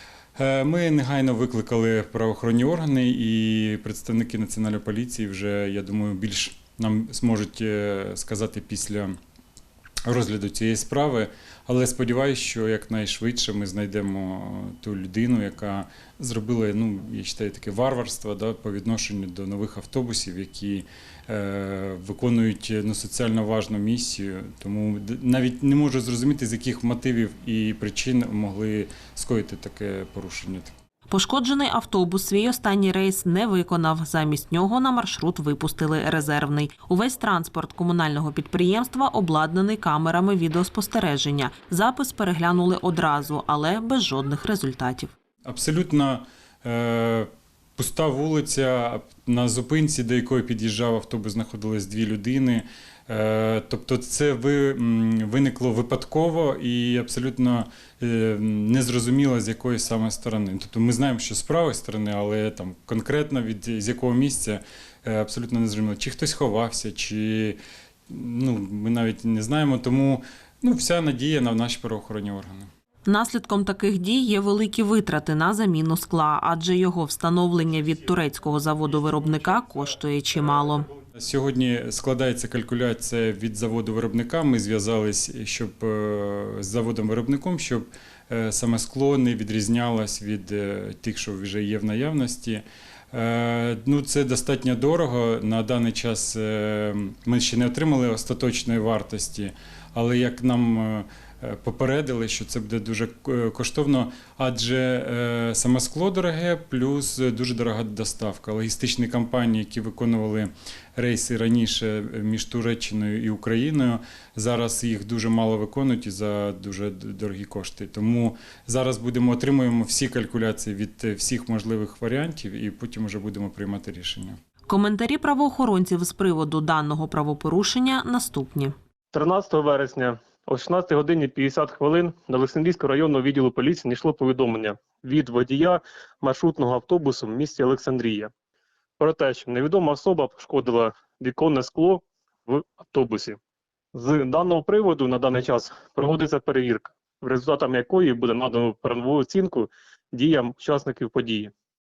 Ми негайно викликали правоохоронні органи і представники національної поліції вже, я думаю, більш нам зможуть сказати після розгляду цієї справи. Але сподіваюся, що якнайшвидше ми знайдемо ту людину, яка зробила, ну, я вважаю, таке варварство да, по відношенню до нових автобусів, які е, виконують ну, соціально важну місію. Тому навіть не можу зрозуміти, з яких мотивів і причин могли скоїти таке порушення. Пошкоджений автобус свій останній рейс не виконав. Замість нього на маршрут випустили резервний. Увесь транспорт комунального підприємства обладнаний камерами відеоспостереження. Запис переглянули одразу, але без жодних результатів. Абсолютно е, пуста вулиця. На зупинці, до якої під'їжджав автобус, знаходились дві людини. Е, тобто, це виникло випадково і абсолютно е, незрозуміло з якої саме сторони. Тобто, ми знаємо, що з правої сторони, але там конкретно від з якого місця е, абсолютно незрозуміло. Чи хтось ховався, чи ну, ми навіть не знаємо. Тому ну, вся надія на наші правоохоронні органи. Наслідком таких дій є великі витрати на заміну скла, адже його встановлення від турецького заводу виробника коштує чимало. Сьогодні складається калькуляція від заводу виробника. Ми зв'язались щоб е, з заводом виробником, щоб е, саме скло не відрізнялось від е, тих, що вже є в наявності. Ну, це достатньо дорого. На даний час ми ще не отримали остаточної вартості, але як нам попередили, що це буде дуже е, коштовно, адже е, саме скло дороге, плюс дуже дорога доставка. Логістичні компанії, які виконували рейси раніше між Туреччиною і Україною, зараз їх дуже мало виконують і за дуже дорогі кошти. Тому зараз будемо отримуємо всі калькуляції від е, всіх можливих варіантів, і потім вже будемо приймати рішення. Коментарі правоохоронців з приводу даного правопорушення наступні. 13 вересня о 16 годині 50 хвилин до Олександрійського районного відділу поліції надійшло повідомлення від водія маршрутного автобусу в місті Олександрія про те, що невідома особа пошкодила віконне скло в автобусі. З даного приводу на даний час проводиться перевірка, результатом якої буде надано правову оцінку діям учасників події.